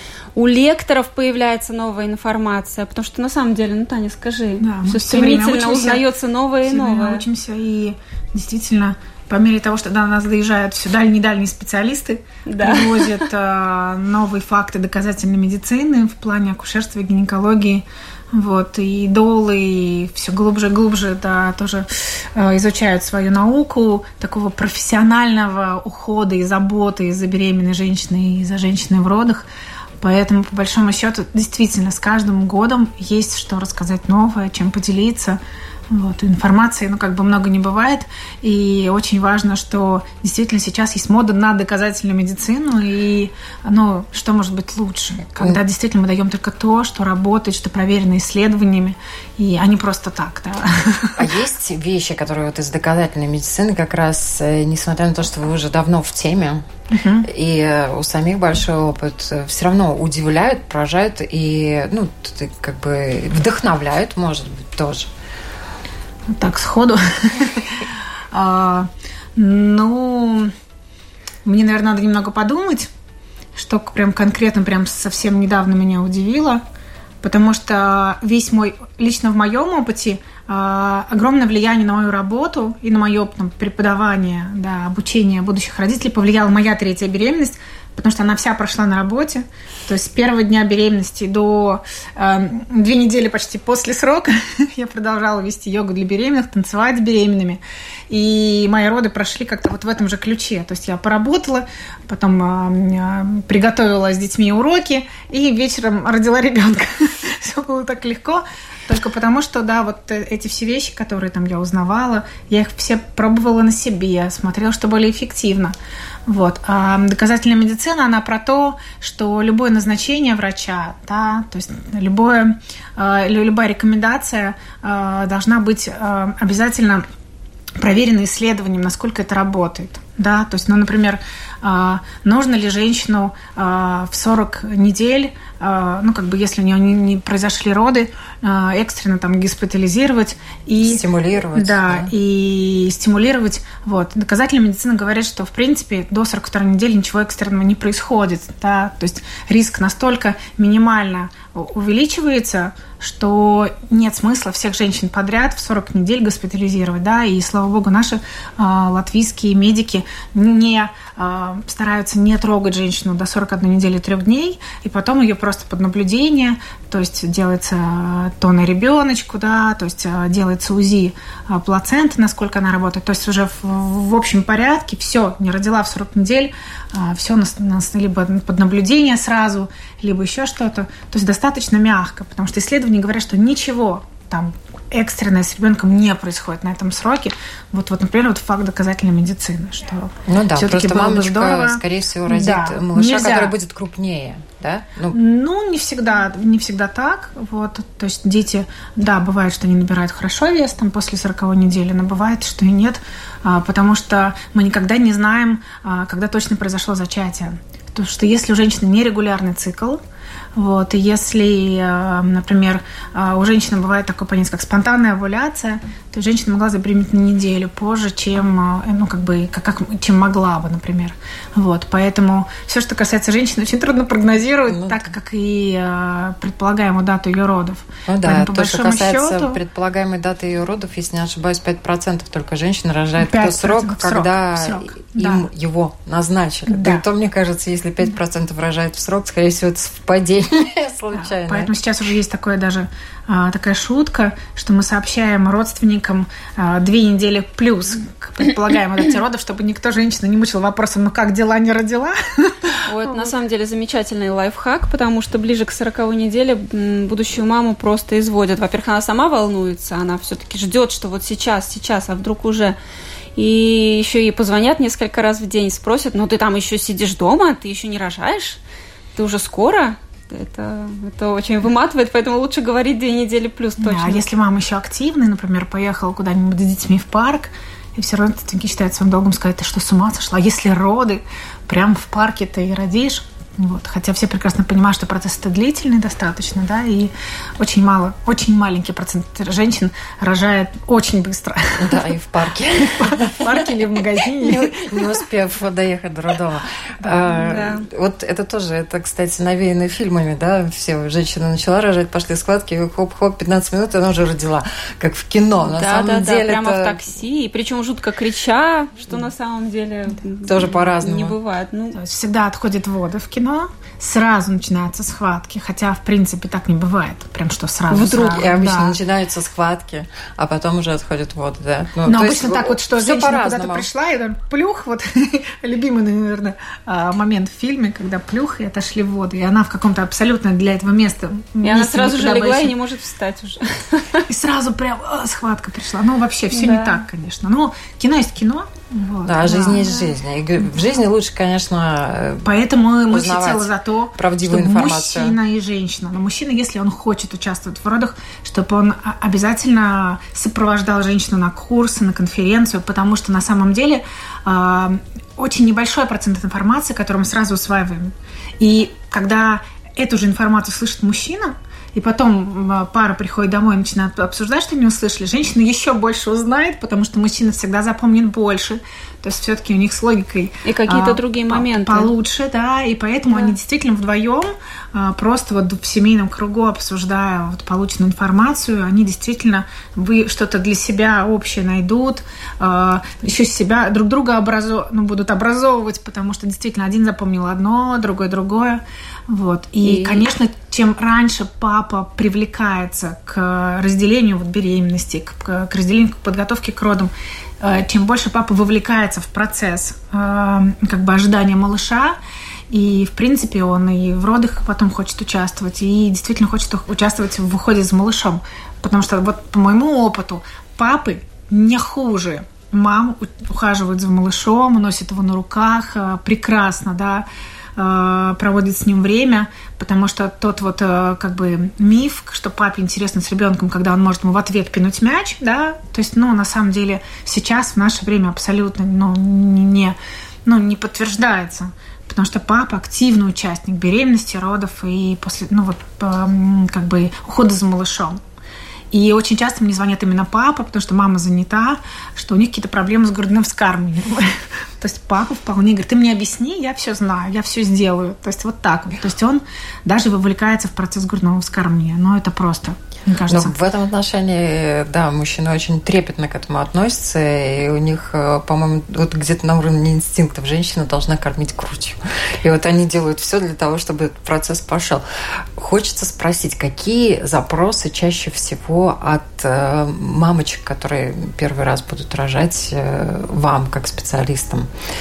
у лекторов появляется новая информация, потому что на самом деле, ну, Таня, скажи, да, все стремительно узнается новое и новое. Мы учимся, и действительно по мере того, что до нас доезжают все дальние-дальние специалисты, да. привозят э, новые факты доказательной медицины в плане акушерства и гинекологии, вот, и долы, и все глубже и глубже, да, тоже э, изучают свою науку такого профессионального ухода и заботы за беременной женщиной и за женщиной в родах. Поэтому, по большому счету, действительно, с каждым годом есть что рассказать новое, чем поделиться. Вот, информации, ну, как бы много не бывает. И очень важно, что действительно сейчас есть мода на доказательную медицину. И, ну, что может быть лучше? Когда mm. действительно мы даем только то, что работает, что проверено исследованиями, и они просто так, да. А есть вещи, которые вот из доказательной медицины как раз, э, несмотря на то, что вы уже давно в теме, Uh-huh. И э, у самих большой опыт э, все равно удивляют, поражают и ну, как бы вдохновляют, может быть, тоже. Так, сходу. а, ну, мне, наверное, надо немного подумать, что прям конкретно, прям совсем недавно меня удивило, потому что весь мой, лично в моем опыте, а, огромное влияние на мою работу и на мое преподавание, да, обучение будущих родителей повлияла моя третья беременность, потому что она вся прошла на работе. То есть с первого дня беременности до э, две недели почти после срока я продолжала вести йогу для беременных, танцевать с беременными. И мои роды прошли как-то вот в этом же ключе. То есть я поработала, потом э, приготовила с детьми уроки и вечером родила ребенка. Все было так легко. Только потому, что, да, вот э, эти все вещи, которые там я узнавала, я их все пробовала на себе, смотрела, что более эффективно. Вот. А доказательная медицина, она про то, что любое назначение врача, да, то есть любое, э, любая рекомендация э, должна быть обязательно проверена исследованием, насколько это работает. Да, то есть, ну, например, нужно ли женщину в 40 недель а, ну, как бы, если у нее не, произошли роды, а, экстренно там госпитализировать и... Стимулировать. Да, да, и стимулировать. Вот. Доказательная медицина говорит, что, в принципе, до 42 недели ничего экстренного не происходит, да, то есть риск настолько минимально увеличивается, что нет смысла всех женщин подряд в 40 недель госпитализировать, да, и, слава богу, наши э, латвийские медики не э, стараются не трогать женщину до 41 недели 3 дней, и потом ее просто под наблюдение, то есть делается то на ребеночку, да, то есть э, делается УЗИ э, плаценты, насколько она работает, то есть уже в, в общем порядке, все, не родила в 40 недель, э, все нас, нас либо под наблюдение сразу, либо еще что-то, то есть достаточно мягко, потому что исследования говорят, что ничего там экстренное с ребенком не происходит на этом сроке. Вот, вот например, вот факт доказательной медицины, что ну да, просто мамочка, здорово. скорее всего, родит да, малыша, нельзя. который будет крупнее, да? Ну. ну, не всегда, не всегда так. Вот, то есть дети, да, бывает, что они набирают хорошо вес там после 40 недели, но бывает, что и нет, а, потому что мы никогда не знаем, а, когда точно произошло зачатие. Потому что если у женщины нерегулярный цикл, вот, и если, э, например, э, у женщины бывает такое понятие, как спонтанная овуляция, то женщина могла забеременеть на неделю позже, чем, э, ну, как бы, как, как, чем могла бы, например. Вот, поэтому все, что касается женщины, очень трудно прогнозировать, ну, так как и предполагаемую дату ее родов. Ну да, поэтому, то, что касается счету, предполагаемой даты ее родов, если не ошибаюсь, 5% только женщин рожает в тот срок, когда срок, им да. его назначили. Да. то, мне кажется, если 5% рожает в срок, скорее всего, это совпадение случайно. Поэтому сейчас уже есть такое даже а, такая шутка, что мы сообщаем родственникам а, две недели плюс к предполагаемой дате родов, чтобы никто женщину не мучил вопросом, ну как дела, не родила? Вот, на самом деле замечательный лайфхак, потому что ближе к 40 неделе будущую маму просто изводят. Во-первых, она сама волнуется, она все-таки ждет, что вот сейчас, сейчас, а вдруг уже и еще ей позвонят несколько раз в день, спросят, ну ты там еще сидишь дома, ты еще не рожаешь, ты уже скоро? это, это очень выматывает, поэтому лучше говорить две недели плюс точно. Да, а если мама еще активная, например, поехала куда-нибудь с детьми в парк, и все равно родственники считают своим долгом сказать, ты что, с ума сошла? А если роды, прям в парке ты и родишь, вот. Хотя все прекрасно понимают, что процесс это длительный достаточно, да, и очень мало, очень маленький процент женщин рожает очень быстро. Да, и в парке. В парке или в магазине. Не успев доехать до роддома. А, вот это тоже, это, кстати, навеяно фильмами, да, все, женщина начала рожать, пошли схватки, хоп-хоп, 15 минут, и она уже родила, как в кино. На самом деле прямо в такси, причем жутко крича, что на самом деле тоже по-разному. Не бывает. Ну, всегда отходит воды в кино, кино, сразу начинаются схватки, хотя, в принципе, так не бывает, прям что сразу. Вдруг сразу, и обычно да. начинаются схватки, а потом уже отходит воды, да. Ну, Но обычно есть, так вот, что женщина куда-то пришла, и там плюх, вот любимый, наверное, а, момент в фильме, когда плюх и отошли в воду, и она в каком-то абсолютно для этого места. И она сразу же легла и не может встать уже. И сразу прям а, схватка пришла. Ну, вообще, все не так, конечно. Но кино есть кино, вот, да, жизнь есть жизнь. И в жизни лучше, конечно, Поэтому мы всецело за то, правдивую чтобы информацию. мужчина и женщина. Но мужчина, если он хочет участвовать в родах, чтобы он обязательно сопровождал женщину на курсы, на конференцию, потому что на самом деле э, очень небольшой процент информации, которую мы сразу усваиваем. И когда эту же информацию слышит мужчина, и потом пара приходит домой и начинает обсуждать, что они услышали, женщина еще больше узнает, потому что мужчина всегда запомнит больше. То есть все-таки у них с логикой и какие-то а, другие моменты получше, да, и поэтому да. они действительно вдвоем а, просто вот в семейном кругу обсуждая вот полученную информацию, они действительно вы что-то для себя общее найдут, а, еще себя друг друга образов... ну, будут образовывать, потому что действительно один запомнил одно, другой другое. Вот. И, и, конечно, чем раньше папа привлекается к разделению вот, беременности, к, к разделению к подготовке к родам, э, чем больше папа вовлекается в процесс э, как бы ожидания малыша, и, в принципе, он и в родах потом хочет участвовать, и действительно хочет участвовать в уходе за малышом. Потому что вот по моему опыту папы не хуже мам ухаживают за малышом, носят его на руках, э, прекрасно, да, Э, проводит с ним время, потому что тот вот э, как бы миф, что папе интересно с ребенком, когда он может ему в ответ пинуть мяч, да, то есть, ну, на самом деле сейчас в наше время абсолютно, ну, не, ну, не подтверждается потому что папа активный участник беременности, родов и после, ну вот, как бы ухода за малышом. И очень часто мне звонят именно папа, потому что мама занята, что у них какие-то проблемы с грудным вскармливанием. То есть папа вполне говорит, ты мне объясни, я все знаю, я все сделаю. То есть вот так вот. То есть он даже вовлекается в процесс грудного вскармливания. Но это просто мне кажется. Но в этом отношении, да, мужчины очень трепетно к этому относятся, и у них, э, по-моему, вот где-то на уровне инстинктов женщина должна кормить грудью. И вот они делают все для того, чтобы этот процесс пошел. Хочется спросить, какие запросы чаще всего от э, мамочек, которые первый раз будут рожать, э, вам, как специалистам,